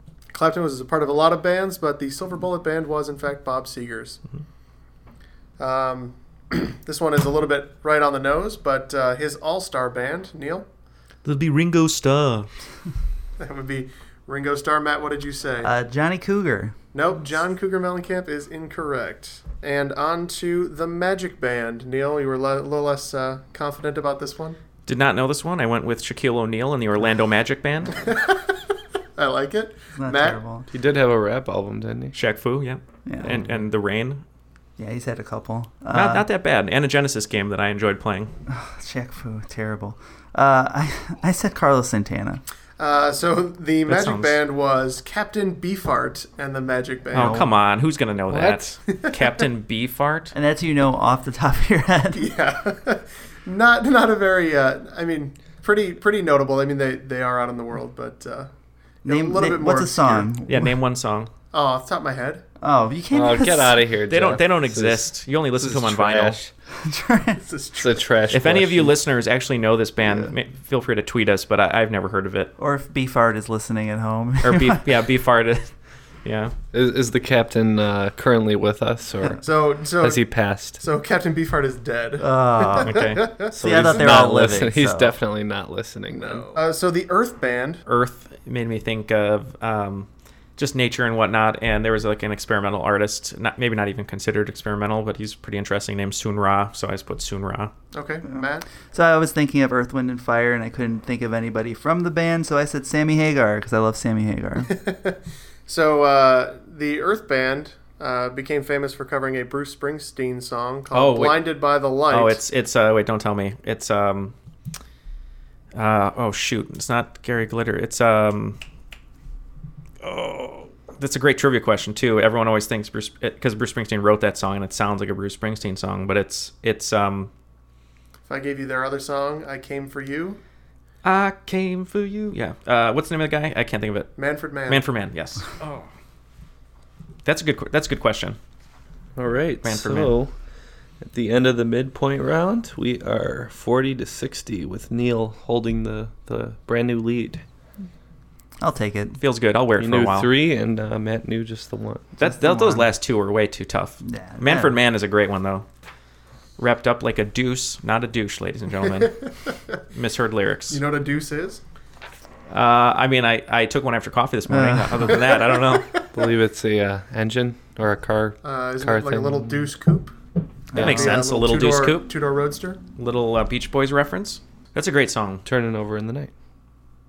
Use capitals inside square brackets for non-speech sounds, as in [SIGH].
Clapton was a part of a lot of bands, but the Silver Bullet Band was in fact Bob Seger's. Um, [CLEARS THROAT] this one is a little bit right on the nose, but uh, his all-star band, Neil. That'd be Ringo Starr. [LAUGHS] That would be Ringo Starr. Matt, what did you say? Uh, Johnny Cougar. Nope, John Cougar Mellencamp is incorrect. And on to the Magic Band. Neil, you were le- a little less uh, confident about this one. Did not know this one. I went with Shaquille O'Neal and the Orlando Magic Band. I like it. not Matt, terrible. He did have a rap album, didn't he? Shaq Fu, yeah. Yeah. And and the Rain. Yeah, he's had a couple. not Uh, not that bad. And a Genesis game that I enjoyed playing. Shaq Uh, Fu, terrible. Uh, I I said Carlos Santana. uh, so the That Magic sounds- Band was Captain Beefheart and the Magic Band. Oh come on, who's gonna know What? that? [LAUGHS] Captain Beefheart. And that's who you know off the top of your [LAUGHS] head. [LAUGHS] Yeah, not not a very. Uh, I mean, pretty pretty notable. I mean, they they are out in the world, but uh, Name- a little na- bit more. what's a song? obscure. Yeah, name one song. Oh, off the top of my head. Oh, you Uh, can't. Oh, [LAUGHS] get out of here! They don't. Jeff. They don't This is- exist. you only listen this to them on is vinyl. trash. This is [LAUGHS] It's a trash. If any of you question. listeners actually know this band, ma- feel free to tweet us. But I, I've never heard of it. Or if Beefheart is listening at home. [LAUGHS] Or beef, yeah, Beefheart. uh, Yeah, is, is the captain uh, currently with us, or [LAUGHS] So so has he passed? so Captain Beefheart is dead. Oh. okay. So [LAUGHS] See, I thought he's they were all not living, listening. [LAUGHS] He's so. definitely not listening. Then. Uh, so the Earth Band. Earth made me think of um, just nature and whatnot. And there was like an experimental artist, not maybe not even considered experimental, but he's pretty interesting named Sun Ra. So I just put Sun Ra. Okay, Matt. So I was thinking of Earth, Wind, and Fire, and I couldn't think of anybody from the band, so I said Sammy Hagar because I love Sammy Hagar. So uh, the Earth Band uh, became famous for covering a Bruce Springsteen song called Oh, wait. "Blinded by the Light." Oh, it's it's uh, wait, don't tell me. It's um, uh, oh shoot, it's not Gary Glitter. It's um, oh, that's a great trivia question too. Everyone always thinks Bruce because Bruce Springsteen wrote that song and it sounds like a Bruce Springsteen song, but it's it's um, If I gave you their other song, "I Came for You," I came for you. Yeah. Uh, what's the name of the guy? I can't think of it. Manfred Mann. Man for man. Yes. Oh, that's a good que- that's a good question. All right. Man for so, man. at the end of the midpoint round, we are 40 to 60 with Neil holding the, the brand new lead. I'll take it. Feels good. I'll wear it He for a knew while. three, and uh, Matt knew just the one. That, that those last two were way too tough. Yeah. Manfred Yeah. Man is a great one though. Wrapped up like a deuce, not a douche, ladies and gentlemen. Misheard lyrics. You know what a deuce is? uh, I mean, I, I took one after coffee this morning. Other than that, I don't know. believe it's a uh, engine or a car. Uh, isn't car it like a thing. little deuce coupe? That makes sense. A little deuce coupe, Two door roadster. little uh, Beach Boys reference. That's a great song. turning over in the night.